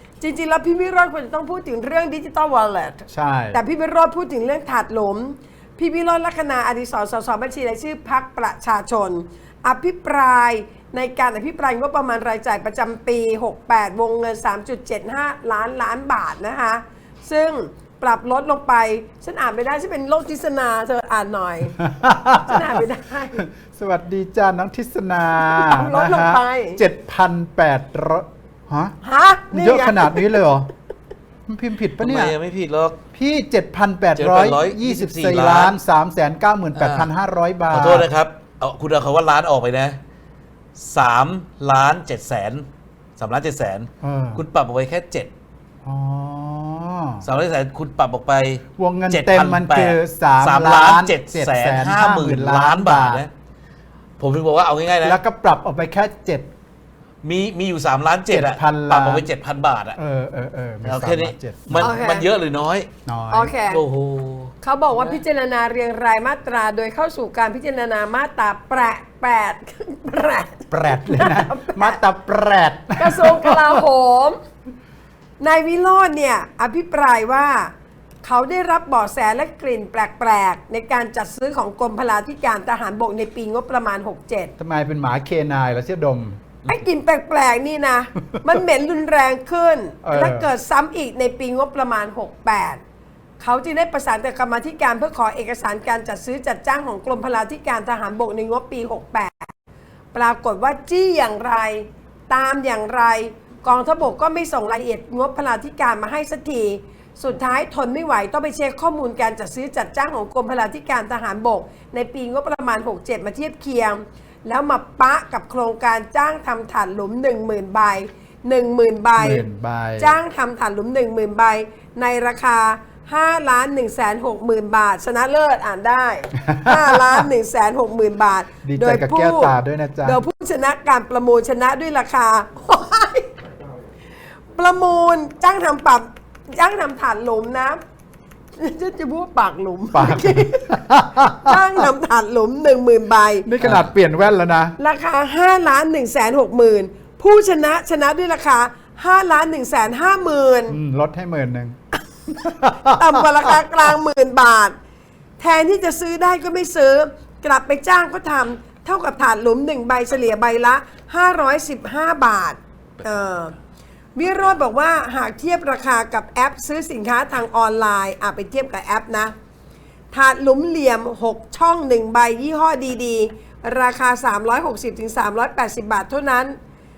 จริงๆ แล้วพี่วิโรจน์ควรจะต้องพูดถึงเรื่องดิจิตอลวอลเล็ตใช่ แต่พี่วิโรจน์พูดถึงเรื่องถาดหลุม พี่วิโรจน์ลัคนาอดิศรสสบัญชีรายชื่อพักประชาชน อภิปรายในการอภิปรายงบประมาณรายจ่ายประจำปี 68 วงเงิน 3.75 ล้านล้านบาทนะคะ ซึ่ง ปรับลดลงไป ฉันอ่านไม่ได้ฉันเป็นโรคทิศนาเธออ่านหน่อย ฉันอ่านไม่ได้ สวัสดีจ้าน้องทิศนาปรับลดลงไป เจ็ดพันแปดร้อยฮะฮะมันเยอะไง ขนาดนี้เลยเหรอ มันพิมพ์ผิดปะทำเนี่ไมยยังไม่ผิดหรอก พี่7,824ล้าน 398,500 บาท ขอโทษนะครับเอาคุณเอาคำว่าล้านออกไปนะสามล้านเจ็ดแสนสามล้านเจ็ดแสนเออ คุณปรับออกไปแค่เจ็ดอ๋อ สามล้านเจ็ดแสนคุณปรับออกไปวงเงินเต็มมันคือ3สามล้านเจ็ดแสนห้าหมื่น750,000ล้านบาทนะผมถึงบอกว่าเอาง่ายๆนะแล้วก็ปรับออกไปแค่7มีมีอยู่สามล้านเจ็ดอะ7,000ปรับออกไปล้านเจ็ดพันบาทอะเออเออเออมีเอาสามแค่นี้ล้านเจ็ดมันโอเคมันเยอะหรือน้อยน้อยโอเคโอ้โหเขาบอกว่าพิจารณาเรียงรายมาตราโดยเข้าสู่การพิจารณามาตราแปดแปดแปดแปรดเลยนะมาตราแปรดกระทรวงกลาโหม นายวิโรจน์เนี่ยอภิปรายว่าเขาได้รับเบาะแสและกลิ่นแปลกๆ ในการจัดซื้อของกรมพลาธิการทหารบกในปีงบประมาณ 67ทำไมเป็นหมาเคนายแล้วเชี่ยดม ไอ้กลิ่นแปลกๆ นี่นะ มันเหม็นรุนแรงขึ้นเออและเกิดซ้ำอีกในปีงบประมาณ 68 เขาจึงได้ประสานกับกรรมาธิการเพื่อขอเอกสารการจัดซื้อจัดจ้างของกรมพลาธิการทหารบกในงบปี 68 ปรากฏว่าจี้อย่างไร ตามอย่างไร กองทพบกก็ไม่ส่งรายละเอียดงบพลาธิการมาให้สักทีสุดท้ายทนไม่ไหวต้องไปเช็คข้อมูลการจัดซื้อจัดจ้างของกรมพลาธิการทหารบก ในปีงบประมาณ 67 มาเทียบเคียง แล้วมาปะกับโครงการจ้างทำถ่านหลุม 10,000 ใบ 10,000 ใบ หมื่นใบ จ้างทำถ่านหลุม 10,000 ใบ ในราคา 5 ล้าน1 6 0 0 0 0 บาท ชนะเลิศอ่านได้ 5 ล้าน1 6 0 0 0 0 บาทดีใจกับแก้วตาด้วยนะจ๊ะ โดยผู้ชนะการประมูลชนะด้วยราคา ประมูลจ้างทำปรับจ้างทำฐานหลุมนะจะจะพูดว่าปากหลุมปาก จ้างทำฐานหลุมหนึ่งหมื่นใบ นี่ขนาดเปลี่ยนแว่นแล้วนะ ราคา5ล้าน1แสน6หมื่นผู้ชนะชนะด้วยราคา5ล้าน1แสน5หมื่นอืมลดให้หมื่นหนึ่งต่ำกว่าราคากลางหมื่นบาท แทนที่จะซื้อได้ก็ไม่ซื้อ กลับไปจ้างก็ทำเท่ากับถาดหลุม1ใบเฉลี่ยใบละ 515 บาท เออ วิโรธบอกว่าหากเทียบราคากับแอปซื้อสินค้าทางออนไลน์อะไปเทียบกับแอปนะ ถาดหลุมเหลี่ยม 6 ช่อง 1 ใบยี่ห้อดีๆ ราคา 360-380 บาทเท่านั้น